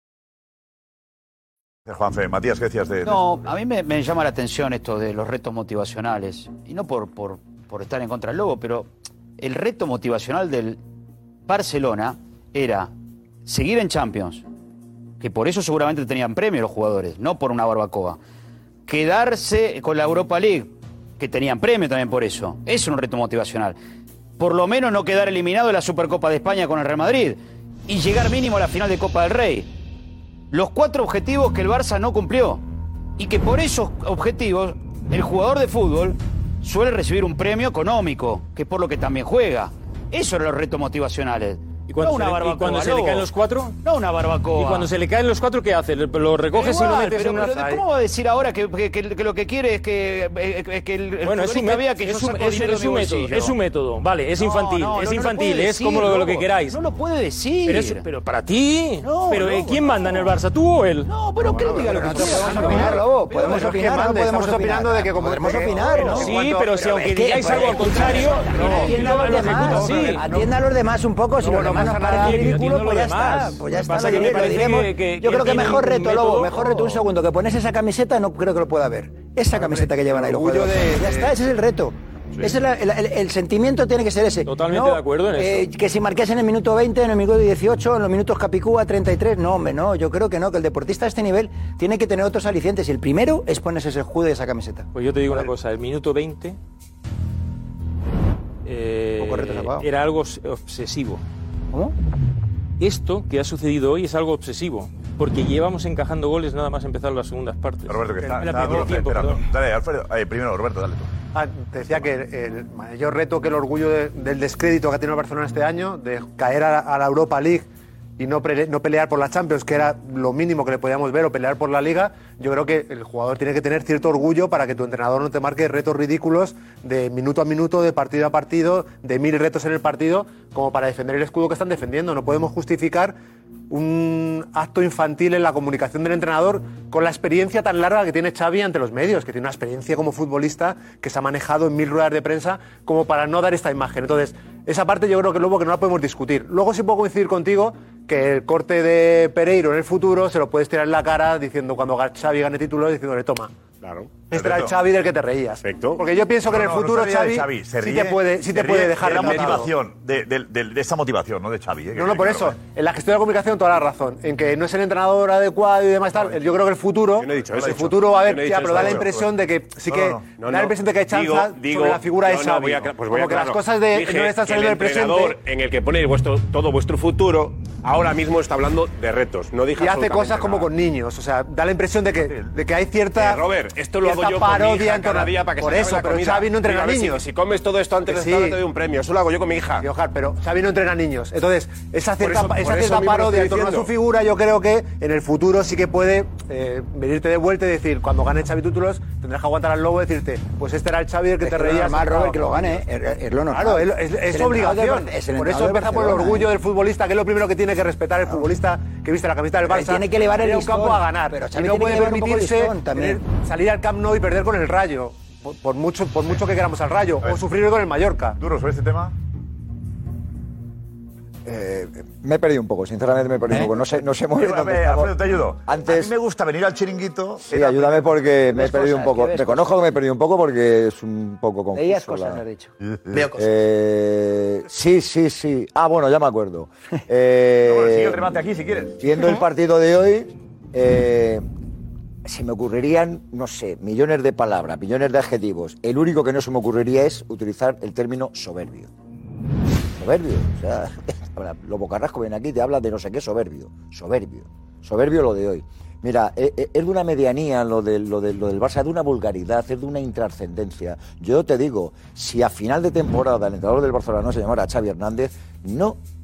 Eh, Juanfe, Matías, ¿qué decías de.? No, a mí me, me llama la atención esto de los retos motivacionales. Y no por, por, por estar en contra del Lobo, pero el reto motivacional del Barcelona era seguir en Champions. Que por eso seguramente tenían premio los jugadores, no por una barbacoa. Quedarse con la Europa League, que tenían premio también por eso. Es un reto motivacional. Por lo menos no quedar eliminado de la Supercopa de España con el Real Madrid. Y llegar mínimo a la final de Copa del Rey los cuatro objetivos que el Barça no cumplió. Y que por esos objetivos el jugador de fútbol suele recibir un premio económico, que es por lo que también juega. Eso eran los retos motivacionales. ¿Y no cuando una se le- y barbacoa, cuando se le Lobo. caen los cuatro? No una barbacoa. Y cuando se le caen los cuatro, ¿qué hace? ¿Lo recoges Pero y lo igual, metes pero- en una pero zaga? ¿Cómo va a decir ahora que, que- que- que lo que quiere es que, eh, eh, que el, el Bueno, es un, futbolista met- vea que yo es, un, saco es- dinero es de un mi método, bolsillo? es un método, vale, es No, infantil, no, no, es no lo infantil, puede es como decir, lo, lo que Lobo. queráis. No lo puede decir. Pero, eso- pero para ti, pero eh, ¿quién manda en el Barça, tú o él? No, pero que él diga lo que Podemos opinar, Lobo, podemos opinar, no podemos opinar. podemos opinar, ¿no? Sí, pero si aunque Es que- digáis algo al contrario, Atienda a los demás, sí. atienda a los demás un poco, si los demás nos paran ridículo, pues ya está, pues ya está, Pasa lo que me diré- lo parece diremos. que- que- Yo que creo que tiene mejor un reto, método- Lobo, mejor reto un segundo, que pones esa camiseta no creo que lo pueda ver. Esa camiseta que llevan ahí los Ah, orgullo jugadores. de- Ya de- está, ese es el reto. Ese es la- el, el- el sentimiento tiene que ser ese. Totalmente de acuerdo en eh, eso. que si marques en el minuto 20, en el minuto 18, en los minutos Capicúa 33, no, hombre, no. Yo creo que no, que el deportista a este nivel tiene que tener otros alicientes. Y el primero es ponerse ese escudo y esa camiseta. Pues yo te digo una cosa, el minuto 20 eh, era algo obs- obsesivo. ¿Cómo? Esto que ha sucedido hoy es algo obsesivo, porque llevamos encajando goles nada más empezar las segundas partes. Roberto, que está, En la está primera duro, tiempo, esperando. perdón. Dale, Alfredo. Ahí, primero, Roberto, dale tú. Ah, te decía que el, el mayor reto que el orgullo de- del descrédito que ha tenido el Barcelona este año, de caer a, la- a la Europa League y no, pre- no pelear por la Champions, que era lo mínimo que le podíamos ver, o pelear por la Liga, yo creo que el jugador tiene que tener cierto orgullo para que tu entrenador no te marque retos ridículos de minuto a minuto, de partido a partido, de mil retos en el partido, como para defender el escudo que están defendiendo. No podemos justificar un acto infantil en la comunicación del entrenador con la experiencia tan larga que tiene Xavi ante los medios, que tiene una experiencia como futbolista que se ha manejado en mil ruedas de prensa como para no dar esta imagen. Entonces, esa parte yo creo que luego que no la podemos discutir. Luego sí puedo coincidir contigo que el corte de Pereiro en el futuro se lo puedes tirar en la cara diciendo cuando Xavi gane títulos diciéndole toma. Claro. Este era el Xavi del que te reías. Perfecto. Porque yo pienso que en el futuro se ríe de Xavi, sí te puede, sí se te puede ríe dejar de la derrotado. motivación, de, de- de- de esa motivación, ¿no? De Xavi. ¿eh? No, no, por eso. En la gestión de la comunicación, toda la razón. En que no es el entrenador adecuado y demás tal. Yo creo que el futuro. Yo no he dicho eso. El futuro va a Yo no haber. he ya, dicho pero eso, da la yo. impresión de que sí No, que. no, no. da la impresión de que hay Digo- chanza digo- sobre la figura de no, Xavi. no, voy a acla- pues voy a Como que las aclarar. cosas de, Dije no le están que saliendo del el entrenador presente. en el que ponéis vuestro, todo vuestro futuro, ahora mismo está hablando de retos. No dije Y hace absolutamente cosas como nada. con niños. O sea, da la impresión de que, de que hay cierta. Eh, Robert, esto lo hago cierta yo con mi parodia hija en torno cada a- día para que Por se acabe eso, la pero comida. Xavi no entrena Digo, a ver si- niños. Si, comes todo esto antes Que de estar, sí. te doy un premio. Eso lo hago yo con mi hija. pero Xavi no entrena niños. Entonces, esa Por cierta, eso- esa por eso cierta mismo lo parodia estoy en torno a su diciendo. figura, yo creo que en el futuro sí que puede eh, venirte de vuelta y decir, cuando gane Xavi títulos, tendrás que aguantar al lobo y decirte, pues este era el Xavi del que Es te que lo reías. normal, en Robert, cada que lo gane, partido. es- es lo normal. Claro, es, es- Es es el entrenador obligación. de- es el por entrenador eso de empieza por el Barcelona, orgullo del futbolista, que es lo primero que tiene que respetar el futbolista que viste la camiseta del Pero Barça. tiene que elevar el ir a un listón, campo a ganar. pero Xavi y tiene no que puede elevar un poco el permitirse listón también. tener- salir al Camp Nou y perder con el Rayo. Por, por mucho, por mucho que queramos al Rayo. O sufrir con el Mallorca. Duro sobre este tema. Eh, me he perdido un poco, sinceramente me he Eh. perdido un poco. No sé, no sé muy bien Pero, a dónde ver, estamos. Alfredo, te ayudo. Antes- A mí me gusta venir al chiringuito. Sí, ayúdame porque me he perdido un poco. ves Reconozco que me he perdido un poco porque es un poco confuso. Leías cosas, la- me has dicho. Veo cosas. Eh, sí, sí, sí. Ah, bueno, ya me acuerdo. Eh, Bueno, sigue el remate aquí si quieres. Viendo el partido de hoy, eh, se me ocurrirían, no sé, millones de palabras, millones de adjetivos. El único que no se me ocurriría es utilizar el término soberbio. Soberbio. O sea, ahora, los bocarrascos vienen aquí y te hablan de no sé qué soberbio. Soberbio. Soberbio lo de hoy. Mira, eh, eh, es de una medianía lo, de, lo, de- lo del Barça, es de una vulgaridad, es de una intrascendencia. Yo te digo, si a final de temporada el entrenador del Barcelona no se llamara Xavi Hernández, no